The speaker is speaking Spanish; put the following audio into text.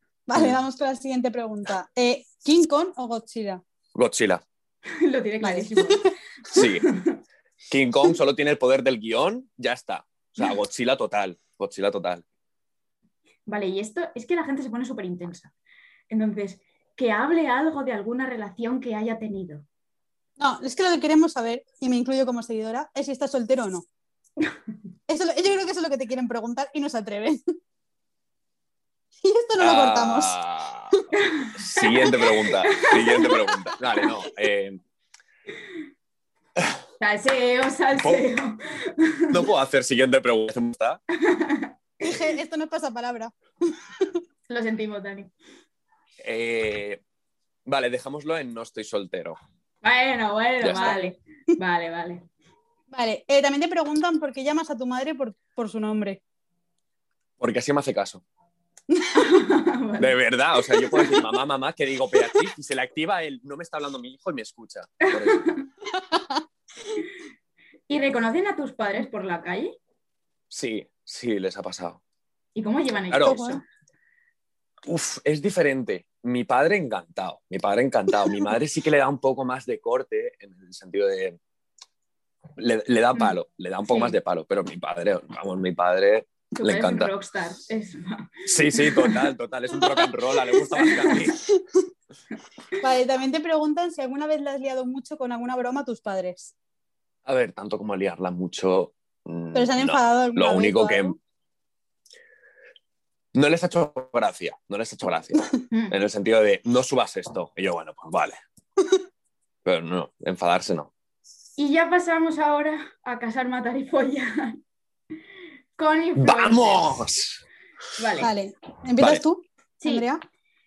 Vale, vamos con la siguiente pregunta. Eh, ¿King Kong o Godzilla? Godzilla, Lo tiene Vale. clarísimo. sí. King Kong solo tiene el poder del guión, ya está. O sea, Godzilla total, Godzilla total. Vale, y esto es que la gente se pone súper intensa. Entonces, que hable algo de alguna relación que haya tenido. No, es que lo que queremos saber, y me incluyo como seguidora, es si estás soltero o no. Eso, lo- yo creo que eso es lo que te quieren preguntar y no se atreven. Y esto no lo cortamos. Ah, Siguiente pregunta, siguiente pregunta. Vale, no. eh, Oh. Salseo, salseo. No puedo hacer siguiente pregunta. Dije, esto no es pasapalabra. Lo sentimos, Dani. Eh, vale, dejámoslo en no estoy soltero. Bueno, bueno, Ya está. vale. Vale, vale. Vale, eh, también te preguntan por qué llamas a tu madre por, por su nombre. Porque así me hace caso. Vale. De verdad, o sea, yo puedo decir mamá, mamá, que digo Beatriz y se le activa el no me está hablando mi hijo y me escucha. Por eso. ¿Y reconocen a tus padres por la calle? Sí, sí, les ha pasado. ¿Y cómo llevan Claro. eso? Uf, es diferente. Mi padre encantado, mi padre encantado. Mi madre sí que le da un poco más de corte en el sentido de... Le, le Mm. da palo, le da un poco Sí. más de palo, pero mi padre, vamos, mi padre... Tu Le padre encanta. Es un rockstar. Es- Sí, sí, total, total, es un rock and roll, le gusta más que a mí. Vale, también te preguntan si alguna vez le has liado mucho con alguna broma a tus padres. A ver, tanto como liarla mucho. mm, Pero se han no. enfadado alguna Lo vez o único que. algo. No les ha hecho gracia, no les ha hecho gracia. Mm. En el sentido de, no subas esto. Y yo, bueno, pues vale. Pero no, enfadarse no. Y ya pasamos ahora a casar, matar y follar. Con influencers. ¡Vamos! Vale. Vale, ¿empiezas Vale. tú, Sí. Andrea?